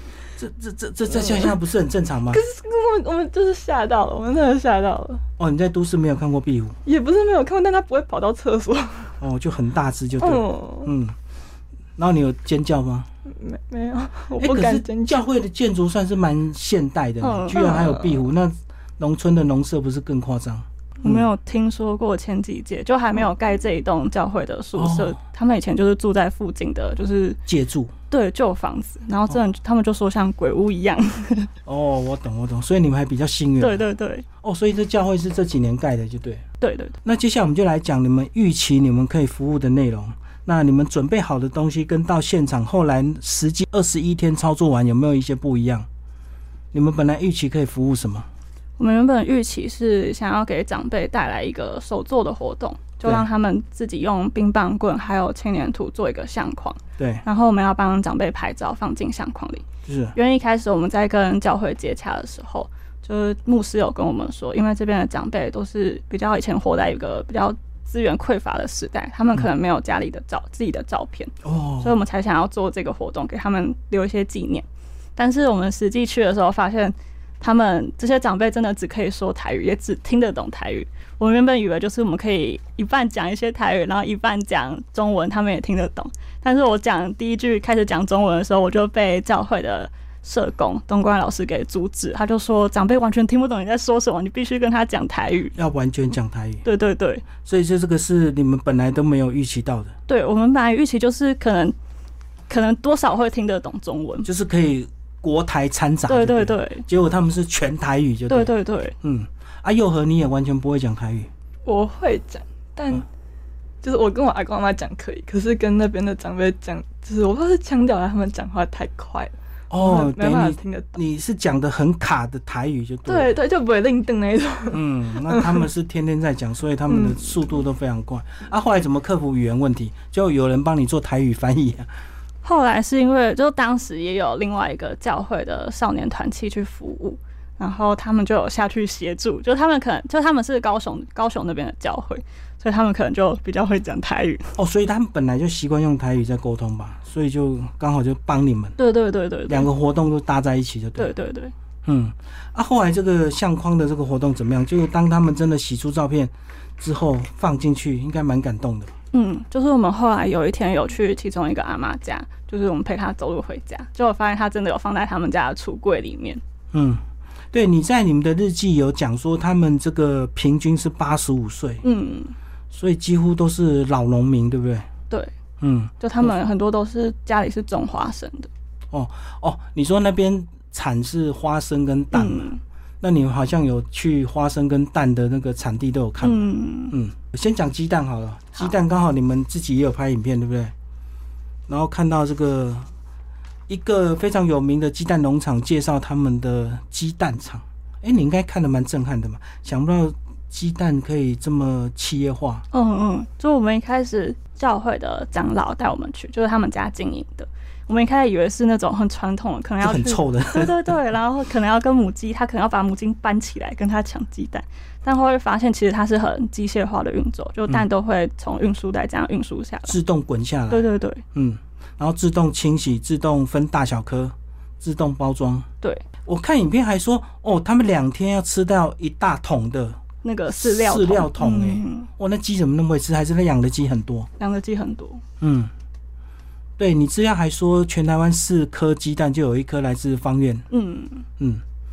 这这这这这现在不是很正常吗？我们我们就是吓到了，我们真的吓到了，哦，你在都市没有看过壁虎，也不是没有看过，但它不会跑到厕所。哦，就很大只就对了，嗯，嗯，然后你有尖叫吗？没没有，我欸不可敢是尖教叫。会的建筑算是蛮现代的呢，嗯居然还有壁虎，那农村的农舍不是更夸张？我没有听说过前几届，就还没有盖这一栋教会的宿舍，哦他们以前就是住在附近的，就是借住对旧房子，然后真的、他们就说像鬼屋 一样，哦，我懂我懂，所以你们还比较幸运。对对对哦，所以这教会是这几年盖的，就对。对对对，那接下来我们就来讲你们预期你们可以服务的内容。那你们准备好的东西跟到现场后来实际二十一天操作完有没有一些不一样？你们本来预期可以服务什么？我们原本预期是想要给长辈带来一个手做的活动，就对让他们自己用冰棒棍还有青年土做一个相框，对，然后我们要帮长辈拍照放进相框里。就是因为一开始我们在跟教会接洽的时候，就是牧师有跟我们说，因为这边的长辈都是比较以前活在一个比较资源匮乏的时代，他们可能没有家里的照自己的照片，哦所以我们才想要做这个活动，给他们留一些纪念。但是我们实际去的时候发现。他们这些长辈真的只可以说台语，也只听得懂台语。我们原本以为就是我们可以一半讲一些台语，然后一半讲中文，他们也听得懂。但是我讲第一句开始讲中文的时候，我就被教会的社工东关老师给阻止，他就说长辈完全听不懂你在说什么，你必须跟他讲台语。要完全讲台语，对对对，所以这这个是你们本来都没有预期到的。对我们本来预期就是可能可能多少会听得懂中文。就是可以国台掺杂。嗯对对对了，对结果他们是全台语就对对。对对，嗯，啊，佑和你也完全不会讲台语，我会讲，但嗯就是我跟我阿公阿妈讲可以，可是跟那边的长辈讲，就是我怕是腔调啊，他们讲话太快了，哦，没等办于法听得懂。你你是讲的很卡的台语就对。对，对，就不会令邓那一种。嗯，那他们是天天在讲，所以他们的速度都非常快。啊，后来怎么克服语言问题？就有人帮你做台语翻译啊。后来是因为就当时也有另外一个教会的少年团契去服务。然后他们就有下去协助，就他们可能就他们是高雄高雄那边的教会，所以他们可能就比较会讲台语。哦，所以他们本来就习惯用台语在沟通吧，所以就刚好就帮你们对对对对对两，个活动都搭在一起就对。对对对，嗯，啊，后来这个相框的这个活动怎么样？就是当他们真的洗出照片之后放进去，应该蛮感动的。嗯，就是我们后来有一天有去其中一个阿妈家，就是我们陪她走路回家，结果发现她真的有放在他们家的橱柜里面。嗯，对，你在你们的日记有讲说他们这个平均是八十五岁，嗯，所以几乎都是老农民，对不对？对，嗯，就他们很多都是家里是种花生的。哦，你说那边产是花生跟蛋嘛？嗯那你好像有去花生跟蛋的那个产地都有看。嗯，嗯，先讲鸡蛋好了，鸡蛋刚好你们自己也有拍影片，对不对？然后看到这个一个非常有名的鸡蛋农场介绍他们的鸡蛋厂，哎，你应该看得蛮震撼的嘛，想不到鸡蛋可以这么企业化，嗯嗯，就我们一开始教会的长老带我们去，就是他们家经营的。我们一开始以为是那种很传统的，可能这要很去臭的。 对对对，然后可能要跟母鸡，它可能要把母鸡搬起来跟它抢鸡蛋，但后来发现其实它是很机械化的运作，就蛋都会从运输带这样运输下来。嗯自动滚下来，对对对，嗯，然后自动清洗、自动分大小颗，自动包装。对，我看影片还说，哦，他们两天要吃到一大桶的那个饲料饲料桶、欸，哎、嗯，哇，那鸡怎么那么会吃？还是那养的鸡很多？养的鸡很多，嗯，对你资料还说，全台湾四颗鸡蛋就有一颗来自方院，嗯，嗯，